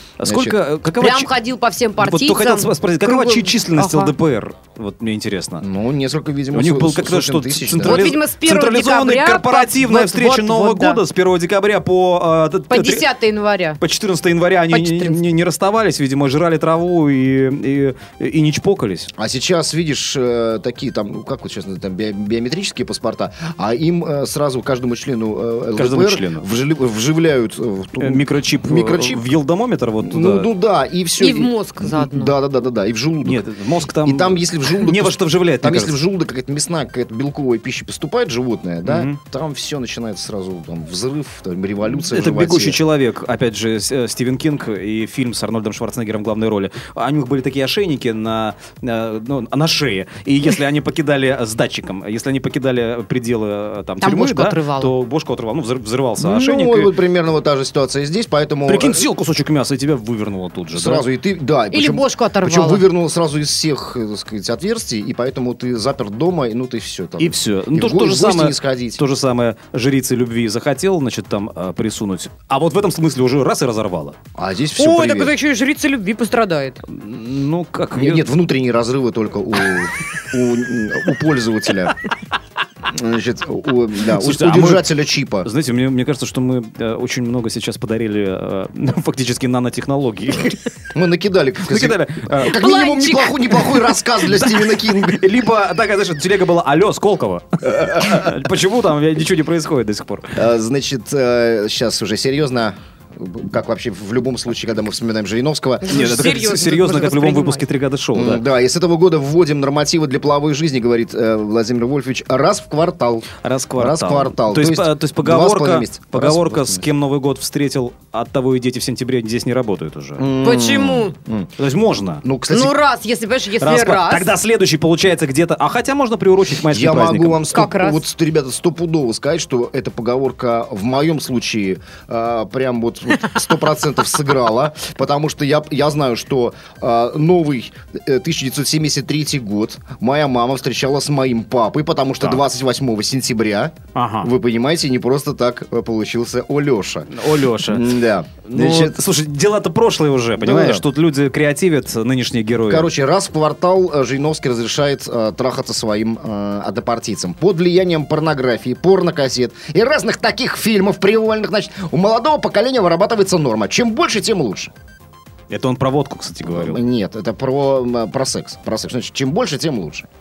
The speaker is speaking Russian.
Сколько, э, какова Прям чи- ходил по всем Вот партийцам. кто хотел сп- спросить, какова Круглым- чи- численность Ага. ЛДПР? Вот мне интересно. Ну, несколько, видимо, У них со- был как-то сотен что тысяч, да. централи- Вот, видимо, с 1 централизованная декабря корпоративная под- встреча вот- Нового вот, да. года с 1 декабря по, э, т- По т- 10 января. по 14 января они По не- 14. Не, не расставались, видимо, жрали траву и, и, и не чпокались. А сейчас, видишь, э, такие там, ну, как вот сейчас, там, био- биометрические паспорта, а им э, сразу каждому члену э, ЛДПР Каждому члену. вжили- вживляют э, в ту- Э, Микрочип, э, Микрочип? в елдомометр. Вот, Ну, да. ну да, и все. И в мозг заодно. Да, да, да, да, да, и в желудок. Нет, мозг там... И там, если в желудок... Не во что вживляет, Там, мне если в кажется. желудок какая-то мясная, какая-то белковая пища поступает, животное, да, Мгм. там все начинается сразу, там, взрыв, там, революция в Это животе. «Бегущий человек», опять же, с- э, Стивен Кинг и фильм с Арнольдом Шварценеггером в главной роли. А У них были такие ошейники на, э, ну, на шее, и если они покидали с датчиком, если они покидали пределы э, там, Там тюрьмы, бошку да, отрывало. то бошку отрывал, ну, взрыв- взрывался ошейник. Ну, и- вот примерно вот та же ситуация и здесь, поэтому... Прикинь, э, съел кусочек мяса, и тебя вывернуло тут же. да? Сразу и ты, да. и Или причем- бошку оторвало. Причем вывернуло сразу из всех, э, так сказать, отверстий, и поэтому ты запер дома, и ну ты все там. И все. И Ну, то, в го- то в же гости самое, не сходить. то же самое жрицы любви захотел, значит, там э, присунуть. А вот в этом смысле уже раз и разорвало. А здесь все Ой, так это еще и жрица любви пострадает. Ну, как... Нет, нет, внутренние разрывы только у, у, у пользователя. Значит, у, да, у- Слушайте, у а мы- держателя чипа. Знаете, мне, мне кажется, что мы э, очень много сейчас подарили э, фактически нанотехнологии. Мы накидали, как, Накидали, э, как минимум, Планчик. неплохой, неплохой рассказ для Стивена Кинга. Либо такая, знаешь, телега была «Алло, Сколково». Почему там ничего не происходит до сих пор? А, Значит, э, сейчас уже серьезно, как вообще в любом случае, когда мы вспоминаем Жириновского, Нет, это как- Серьезно, серьезно, можно как в любом воспринимать. выпуске «Три года шоу», М, да. Да, и с этого года вводим нормативы для половой жизни, говорит э, Владимир Вольфович, раз в квартал. Раз в квартал. Раз в квартал. То есть, То есть по- то есть два с половиной поговорка, месяца. поговорка Раз в с кем Новый год встретил, от того и дети в сентябре здесь не работают уже. Почему? То есть можно. Ну, кстати, ну раз, если, понимаешь, если Раз, раз. ква- Тогда следующий получается где-то... А хотя можно приурочить к майским я праздникам. могу вам сто- Как раз. вот, ст- ребята, стопудово сказать, что эта поговорка в моем случае э, прям вот вот сто процентов сыграла, потому что я, я знаю, что э, новый э, 1973 год моя мама встречала с моим папой, потому что Так. А. 28 сентября, Ага. вы понимаете, не просто так э, получился Олеша. О, Леша. Да. Ну, слушай, дела-то прошлые уже, понимаешь? Ну Да. Тут люди креативят, нынешние герои. Короче, раз в квартал э, Жириновский разрешает э, трахаться своим э, однопартийцам. Под влиянием порнографии, порнокассет и разных таких фильмов привольных, значит, у молодого поколения вырабатывается норма. Чем больше, тем лучше. Это он про водку, кстати, говорил. Нет, это про, м, про секс. Про секс. Значит, чем больше, тем лучше.